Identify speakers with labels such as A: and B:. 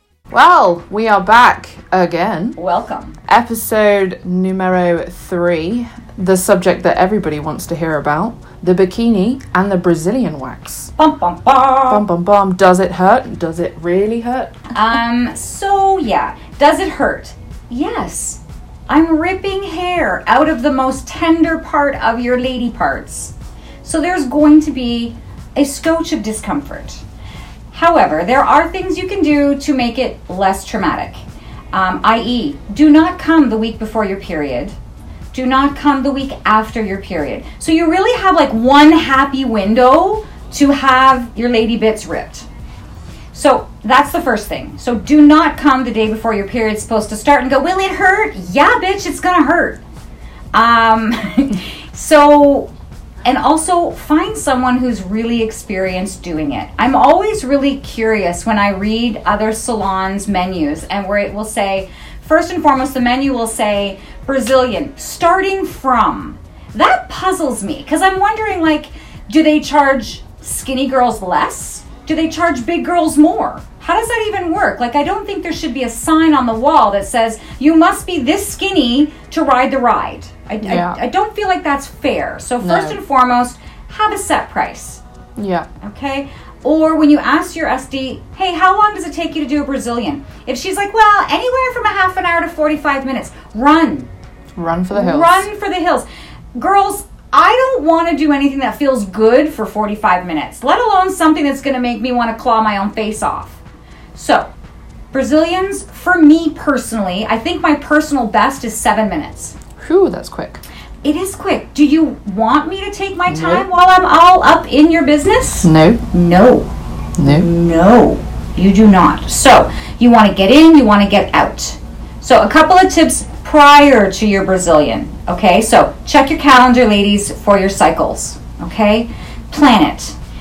A: Well, we are back again.
B: Welcome.
A: Episode numero three. The subject that everybody wants to hear about the bikini and the Brazilian wax.
B: Bum, bum, bum.
A: Bum bum bum. Does it hurt? Does it really hurt?
B: Um, so yeah, does it hurt? Yes. I'm ripping hair out of the most tender part of your lady parts. So there's going to be a scotch of discomfort. However, there are things you can do to make it less traumatic. Um, i.e., do not come the week before your period. Do not come the week after your period. So you really have like one happy window to have your lady bits ripped. So that's the first thing. So do not come the day before your period's supposed to start and go, Will it hurt? Yeah, bitch, it's gonna hurt. Um, so, and also find someone who's really experienced doing it. I'm always really curious when I read other salons' menus and where it will say, first and foremost, the menu will say Brazilian, starting from. That puzzles me because I'm wondering, like, do they charge skinny girls less? Do they charge big girls more? How does that even work? Like, I don't think there should be a sign on the wall that says you must be this skinny to ride the ride. I,
A: Yeah.
B: I, I don't feel like that's fair. So, first
A: No.
B: and foremost, have a set price,
A: Yeah.
B: okay? Or when you ask your SD, hey, how long does it take you to do a Brazilian? If she's like, well, anywhere from a half an hour to 45 minutes, run.
A: Run for the hills.
B: Run for the hills. Girls, I don't want to do anything that feels good for 45 minutes, let alone something that's going to make me want to claw my own face off. So, Brazilians, for me personally, I think my personal best is seven minutes.
A: Whew, that's quick.
B: It is quick. Do you want me to take my time while I'm all up in your business?
A: No.
B: No.
A: No.
B: No, you do not. So, you want to get in, you want to get out. So, a couple of tips prior to your Brazilian. Okay, so check your calendar, ladies, for your cycles. Okay, plan it.